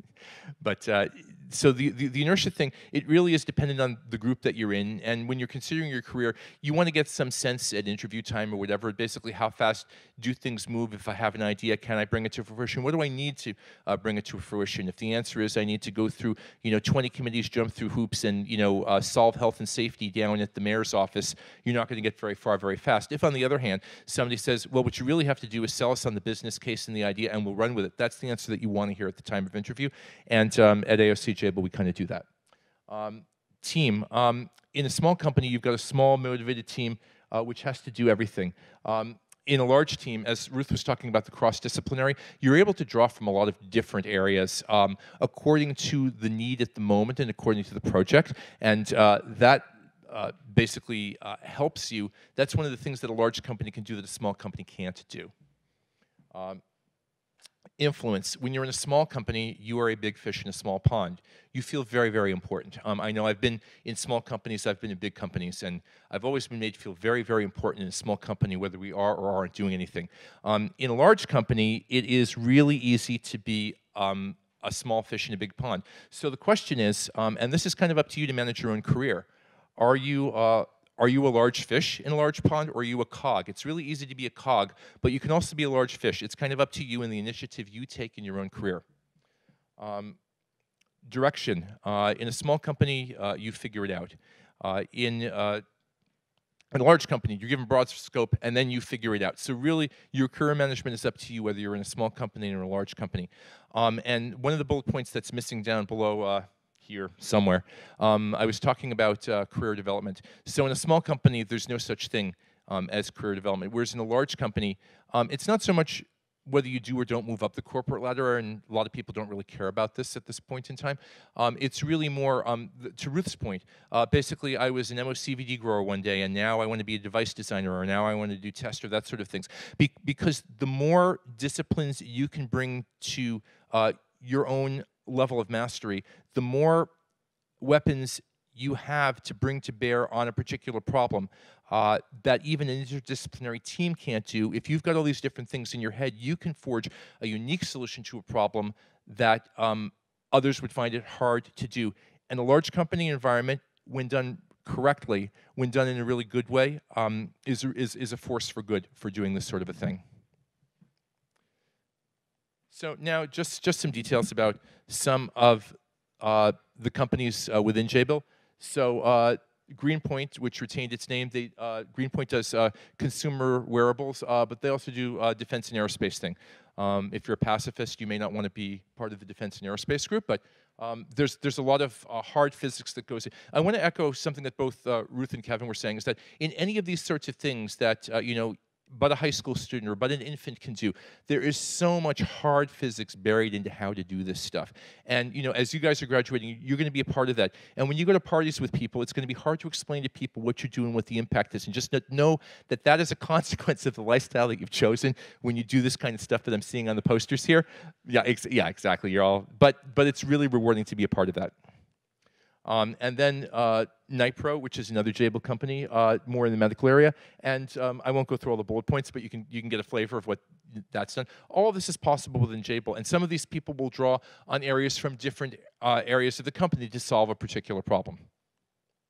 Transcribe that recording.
but uh, so the, the, the, inertia thing, it really is dependent on the group that you're in. And when you're considering your career, you want to get some sense at interview time or whatever, basically how fast do things move? If I have an idea, can I bring it to fruition? What do I need to uh, bring it to fruition? If the answer is I need to go through, you know, 20 committees, jump through hoops, and, you know, uh, solve health and safety down at the mayor's office, you're not going to get very far very fast. If, on the other hand, somebody says, well, what you really have to do is sell us on the business case and the idea, and we'll run with it, that's the answer that you want to hear at the time of interview. And um, at AOC but we kind of do that. Um, team. Um, in a small company, you've got a small, motivated team uh, which has to do everything. Um, in a large team, as Ruth was talking about the cross-disciplinary, you're able to draw from a lot of different areas um, according to the need at the moment and according to the project, and uh, that uh, basically uh, helps you. That's one of the things that a large company can do that a small company can't do. Um, influence. When you're in a small company, you are a big fish in a small pond. You feel very, very important. Um, I know I've been in small companies, I've been in big companies, and I've always been made to feel very, very important in a small company, whether we are or aren't doing anything. Um, in a large company, it is really easy to be um, a small fish in a big pond. So the question is, um, and this is kind of up to you to manage your own career, are you uh, are you a large fish in a large pond or are you a cog? It's really easy to be a cog, but you can also be a large fish. It's kind of up to you and the initiative you take in your own career. Um, direction. Uh, in a small company, uh, you figure it out. Uh, in, uh, a large company, you're given broad scope and then you figure it out. So really, your career management is up to you whether you're in a small company or a large company. Um, and one of the bullet points that's missing down below uh, here somewhere. Um, I was talking about uh, career development. So in a small company, there's no such thing um, as career development. Whereas in a large company, um, it's not so much whether you do or don't move up the corporate ladder, and a lot of people don't really care about this at this point in time. Um, it's really more, um, to Ruth's point, uh, basically I was an MOCVD grower one day, and now I want to be a device designer, or now I want to do tester, that sort of things. Be because the more disciplines you can bring to uh, your own level of mastery, the more weapons you have to bring to bear on a particular problem uh, that even an interdisciplinary team can't do. If you've got all these different things in your head, you can forge a unique solution to a problem that um, others would find it hard to do. And a large company environment, when done correctly, when done in a really good way, um, is, is, is a force for good for doing this sort of a thing. So now just, just some details about some of uh, the companies uh, within Jabil. So uh, Greenpoint, which retained its name, they, uh, Greenpoint does uh, consumer wearables, uh, but they also do defense and aerospace thing. Um, if you're a pacifist, you may not want to be part of the defense and aerospace group, but um, there's there's a lot of uh, hard physics that goes in. I want to echo something that both uh, Ruth and Kevin were saying is that in any of these sorts of things that uh, you know but a high school student or but an infant can do. There is so much hard physics buried into how to do this stuff. And you know, as you guys are graduating, you're going to be a part of that. And when you go to parties with people, it's going to be hard to explain to people what you're doing, what the impact is, and just know that that is a consequence of the lifestyle that you've chosen when you do this kind of stuff that I'm seeing on the posters here. Yeah, ex yeah, exactly. You're all, but but it's really rewarding to be a part of that. Um, and then uh, Nypro, which is another Jabil company, uh, more in the medical area. And um, I won't go through all the bullet points, but you can you can get a flavor of what that's done. All of this is possible within Jabil, and some of these people will draw on areas from different uh, areas of the company to solve a particular problem.